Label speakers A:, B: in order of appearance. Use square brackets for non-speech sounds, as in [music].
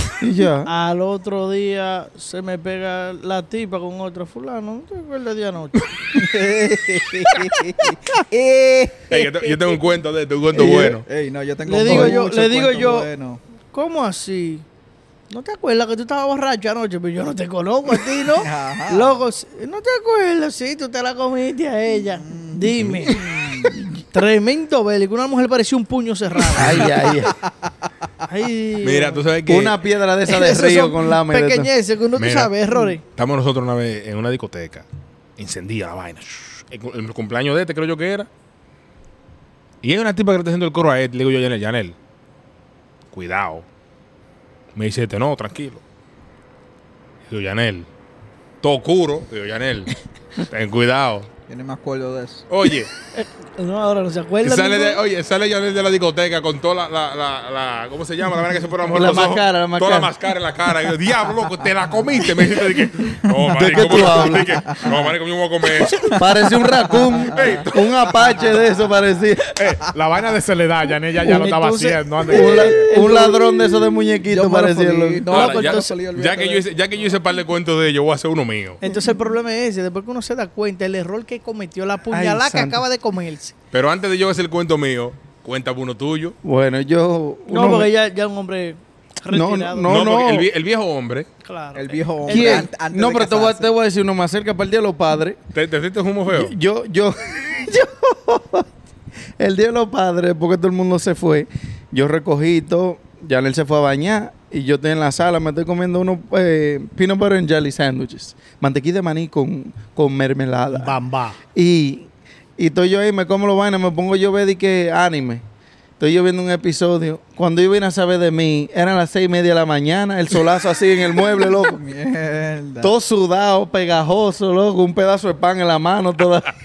A: Y ya.
B: Ah.
C: Al otro día se me pega la tipa con otro fulano. No te acuerdas de
D: [laughs]
C: anoche.
B: Ey, yo, te- yo tengo un cuento de este, un cuento
A: [laughs] Y-
B: bueno.
E: Ey, no, yo tengo
C: Le digo yo-
E: muchos
C: le digo
E: cuentos
C: yo-
E: buenos.
C: ¿Cómo así? ¿No te acuerdas que tú estabas borracho anoche? Pero yo no te conozco a ti,
D: [laughs]
C: ¿no?
E: Ajá.
C: Loco, sí, ¿no te acuerdas? Sí, tú te la comiste a ella.
D: Mm. [laughs]
C: Dime. Tremendo bélico. Una mujer parecía un puño cerrado.
D: [laughs]
A: Ay, ay,
C: Ay,
B: Mira, tú sabes
A: ay.
B: que
A: Una piedra de esa [laughs] de
C: [laughs] Esos
A: río
C: son
A: con lama. y de todo.
C: Pequeñeces que uno tú
B: Mira.
C: sabes, errores.
B: estamos nosotros una vez en una discoteca, encendía la vaina. shh, El, cu- el cumpleaños de este, creo yo que era. Y hay una tipa que le está haciendo el coro a
D: este,
B: él, le digo yo a Yanel, Yanel, cuidado. Me dice este, no, tranquilo. Le digo, Yanel, todo oscuro. Le digo,
A: [laughs]
B: Yanel, ten cuidado.
E: Yo no me acuerdo de eso.
B: Oye.
C: Mm. No, ahora no se
B: Y
C: acuerdan.
B: sale
C: ninguno.
B: de, oye, sale Yanel de la discoteca con toda la, la, la, la- ¿cómo se llama? La verdad que se pone a lo mejor
A: La
B: los ojos.
A: máscara, la
B: Toda la
A: máscara.
B: máscara en la cara. Y yo, Diablo, loco, te la comiste. Me dijiste, dije, no,
A: ¿De
B: marico,
A: qué tú
B: ¿cómo-
A: hablas?
B: dije, no, marico, yo me voy a comer eso.
A: Parece un raccoon. [laughs] un apache de eso parecía.
D: Eh, la vaina de celedad, ya ella ya lo estaba
C: Entonces-
D: haciendo. antes que-
A: Un, la- un ladrón de eso de muñequito
E: Yo me lo
A: parecía.
E: comí.
A: loco.
E: No,
B: Ahora,
E: pues
B: ya,
E: entonces-
B: ya que yo hice, ya que yo hice par de cuentos de ellos, voy a hacer uno mío.
A: Eh.
C: Entonces el problema es ese. Después que uno se da cuenta, el error que cometió, la puñalada que
A: santo.
C: acaba de comerse.
B: Pero antes de yo hacer el cuento mío, cuenta uno tuyo.
A: Bueno, yo.
C: No,
A: uno-
C: porque ya, ya un hombre
A: No,
C: retirado.
A: no, no.
B: porque El, vie- el viejo hombre.
C: Claro.
E: El viejo hombre.
A: ¿Quién?
E: An- antes
A: no,
E: de
A: pero te voy, a,
E: casarse.
A: te voy a decir uno más cerca para el Día de los Padres.
B: ¿Te, te fuiste humo feo?
A: Yo, yo, [laughs] yo, el día de los padres, porque todo el mundo se fue, yo recogí todo, Janel se fue a bañar y yo estoy en la sala, me estoy comiendo unos eh, peanut butter and jelly sandwiches, mantequilla de maní con, con mermelada.
D: Bamba.
A: Y, y estoy yo ahí, me como los vainas, me pongo yo a ver de que anime. Estoy yo viendo un episodio. Cuando yo vine a saber de mí, eran las seis y media de la mañana, el solazo así en el mueble,
B: [laughs]
A: loco.
E: Mierda.
A: Todo sudado, pegajoso, loco, un pedazo de pan en la mano
B: [laughs]
A: toda.